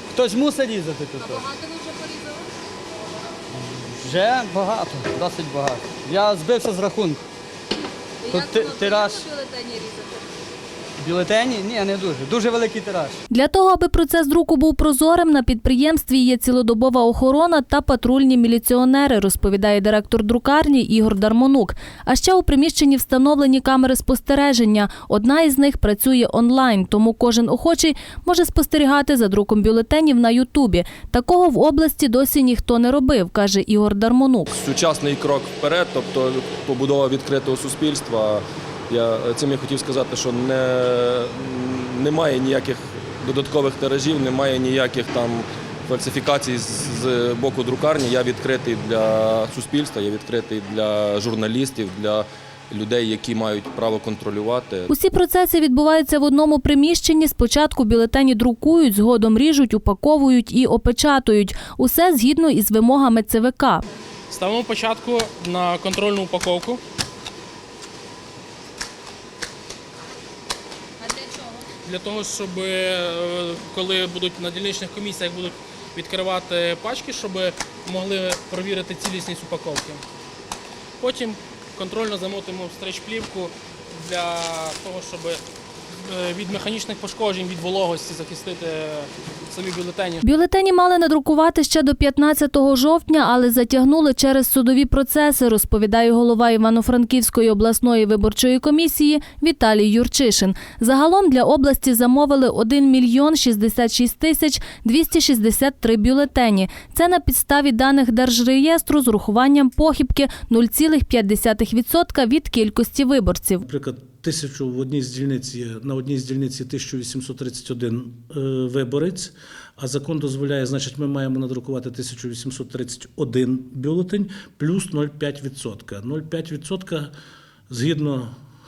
Хтось мусить різати тут. Багато ви вже порізали? Вже багато, досить багато. Я збився з рахунку. Тут ти- тираж. Бюлетені? Ні, не дуже. Дуже великий тираж. Для того, аби процес друку був прозорим, на підприємстві є цілодобова охорона та патрульні міліціонери, розповідає директор друкарні Ігор Дармонук. А ще у приміщенні встановлені камери спостереження. Одна із них працює онлайн, тому кожен охочий може спостерігати за друком бюлетенів на Ютубі. Такого в області досі ніхто не робив, каже Ігор Дармонук. сучасний крок вперед, тобто побудова відкритого суспільства. Я цим я хотів сказати, що не, немає ніяких додаткових тиражів, немає ніяких там фальсифікацій з, з боку друкарні. Я відкритий для суспільства, я відкритий для журналістів, для людей, які мають право контролювати. Усі процеси відбуваються в одному приміщенні. Спочатку бюлетені друкують, згодом ріжуть, упаковують і опечатують. Усе згідно із вимогами ЦВК. Ставимо початку на контрольну упаковку. А для чого? Для того, щоб е, коли будуть на дільничних комісіях будуть відкривати пачки, щоб могли провірити цілісність упаковки. Потім контрольно замотимо стрейч-плівку для того, щоб від механічних пошкоджень, від вологості захистити самі бюлетені. Бюлетені мали надрукувати ще до 15 жовтня, але затягнули через судові процеси, розповідає голова Івано-Франківської обласної виборчої комісії Віталій Юрчишин. Загалом для області замовили 1 мільйон 66 тисяч 263 бюлетені. Це на підставі даних Держреєстру з урахуванням похибки 0,5% від кількості виборців. Наприклад, тисячу в одній з дільниць на одній з дільниць є 1831 е, виборець, а закон дозволяє, значить, ми маємо надрукувати 1831 бюлетень плюс 0,5%. 0,5% згідно